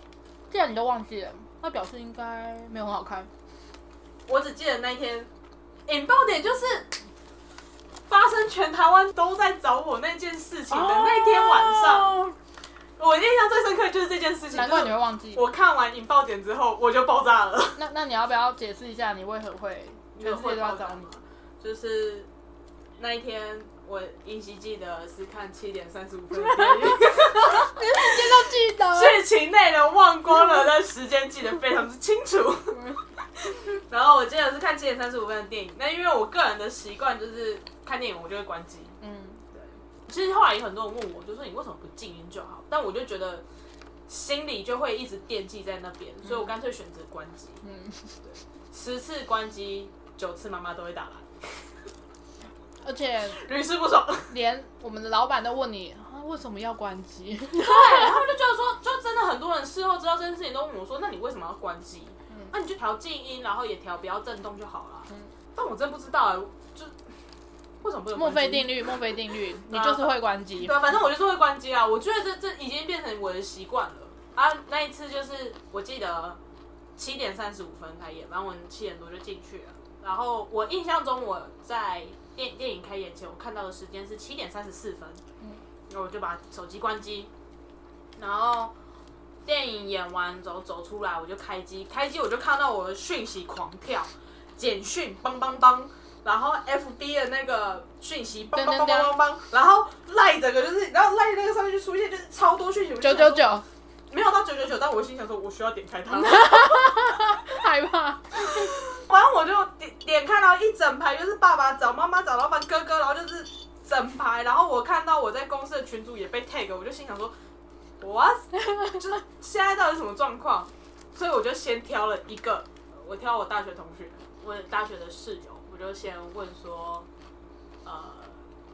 既然你都忘记了，那表示应该没有很好看。我只记得那一天引爆点就是发生全台湾都在找我那件事情的那天晚上。哦我印象最深刻就是这件事情，难怪你会忘记。我看完引爆点之后我就爆炸了。那那你要不要解释一下你为何会全世界都要找你？就是那一天我依稀记得是看七点三十五分的电影，时间都记得。剧情内容忘光了，但时间记得非常之清楚。然后我记得是看七点三十五分的电影，那因为我个人的习惯就是看电影我就会关机。嗯，其实后来有很多人问我，就说你为什么不静音就好？但我就觉得心里就会一直惦记在那边，所以我干脆选择关机。嗯，十次关机，九次妈妈都会打来，而且屡试不爽。连我们的老板都问你，啊、为什么要关机？对，他们就觉得说，就真的很多人事后知道这件事情都问我说，那你为什么要关机？那、你就调静音，然后也调不要震动就好了。嗯但我真不知道为什么不能墨菲定律，墨菲定律，你就是会关机对。啊，反正我就是会关机啊。我觉得这这已经变成我的习惯了啊。那一次就是我记得七点三十五分开演，反正我七点多就进去了。然后我印象中我在电电影开演前，我看到的时间是七点三十四分，嗯然后我就把手机关机，然后电影演完走走出来，我就开机，开机我就看到我的讯息狂跳，简讯梆梆梆。然后 F B 的那个讯息梆梆梆梆梆梆，然后赖整个就是，然后赖那个上面就出现就是超多讯息，九九九，没有到九九九，但我心想说我需要点开它，害怕。然后我就点点开，然后一整排就是爸爸找、妈妈找、老板哥哥，然后就是整排，然后我看到我在公司的群组也被 tag，我就心想说，what？就是现在到底什么状况？所以我就先挑了一个，我挑我大学同学，我大学的室友，我就先问说，呃。